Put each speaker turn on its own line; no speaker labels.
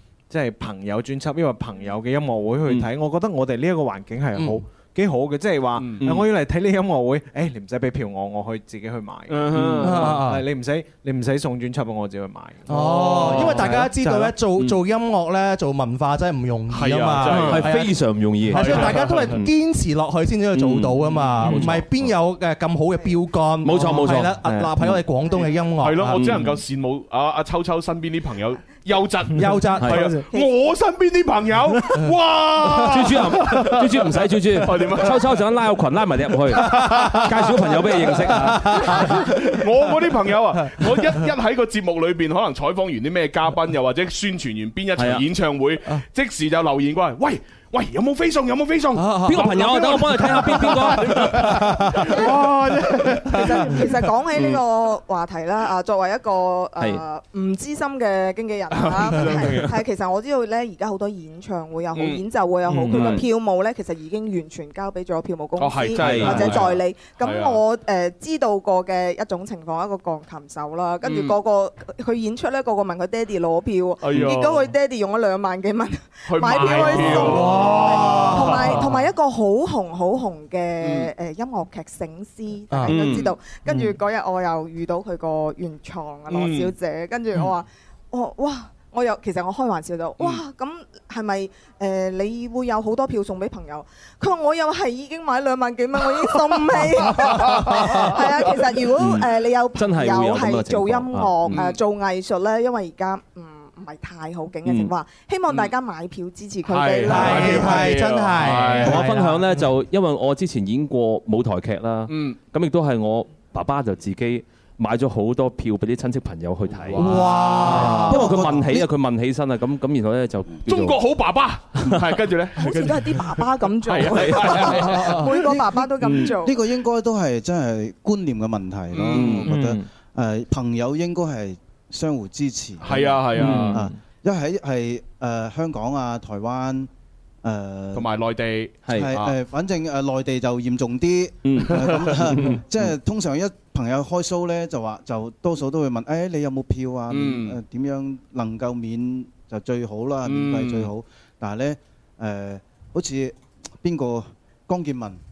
即係朋友專輯，因為朋友嘅音樂會去睇，我覺得我哋呢一個環境係好。幾好嘅，即係話誒我要嚟睇你音樂會，誒你唔使俾票我，我去自己去買。
嗯哼
啊
係你唔使你唔使送專輯，我自己去買。
哦，因為大家知道咧，
就係
做
咯
做音樂咧，做文化真係唔容易啊嘛，
係非常唔容易。
係所以大家都係堅持落去先至可以做到啊嘛，
嗯
唔係邊有誒咁好嘅標杆？
冇錯冇錯嗯
係啦，屹立喺我哋廣東嘅音樂。
係咯，我只能夠羨慕阿阿秋秋身邊啲朋友優質
優質
係啊，我身邊啲朋友， 哇！
豬豬啊，豬豬唔使豬豬，點啊？秋秋想拉個群拉埋你入去，介紹朋友俾你認識啊！
我我啲朋友啊，我一一喺個節目裏邊，可能採訪完啲咩嘉賓，又或者宣傳完邊一
係啊
場演唱會，即時就留言過嚟，喂喂，有冇飛送？有冇飛送？
邊個朋友啊？等我幫你 睇下邊邊個。
哇！真係
其實講起呢個話題啦，啊，作為一個誒
嗯係
唔資深嘅經紀人 啦，係係其實我知道咧，而家好多演唱會又好，
嗯
演奏會又好，
嗯
佢嘅
係
票務咧其實已經完全交俾咗票務公
哦
司或
係真係
者代理。
係
咁
啊
我誒知道過嘅一種情況，一個鋼琴手啦，跟住
嗯
個個佢演出咧，個個問佢爹哋攞票，
哎呀
結果佢爹哋用咗兩萬幾蚊
去
買票
買
去
票
送，
哇
同
啊
埋同埋一個好紅好紅嘅
嗯
誒音樂劇《醒獅》，
啊
大家都知道。跟住嗰日我又遇到佢個原創啊羅
嗯
小姐，跟住我話：我哇！我又其實我開玩笑就哇
嗯
咁係咪誒你會有好多票送俾朋友？佢話我又係已經買兩萬幾蚊，我 已經送唔起。 係啊，其實如果
嗯
誒你有
真係
朋友
會有咁
係
嘅情況
做音樂
啊
誒
嗯
做藝術咧，因為而家唔唔係太好景嘅情況下，希望大家
嗯
買票支持佢哋啦。
係係真係，
同我分享呢，就因為我之前演過舞台劇啦，
嗯
咁亦都係我爸爸就自己買咗好多票俾啲親戚朋友去睇。
哇！
因為佢問起啊，佢問起身啊，咁咁然後呢，就
中國 好爸爸，係跟住咧，
好似都係啲爸爸咁做，
係啊係啊係啊係
每個爸爸都咁做。
嗯呢個應該都係真係觀念嘅問題咯，
嗯
我覺得
嗯
誒朋友應該係相互支持。
係啊係啊
因為喺係誒香港啊、台灣
嗯
誒
同埋內地係
係
啊
誒，反正誒內地就嚴重啲。
嗯
咁啊即係通常一朋友開 show 咧，就話就多數都會問誒你有冇票啊？
嗯
誒點樣能夠免就最好啦，免
嗯
費最好。但係咧誒，好似邊個江建文，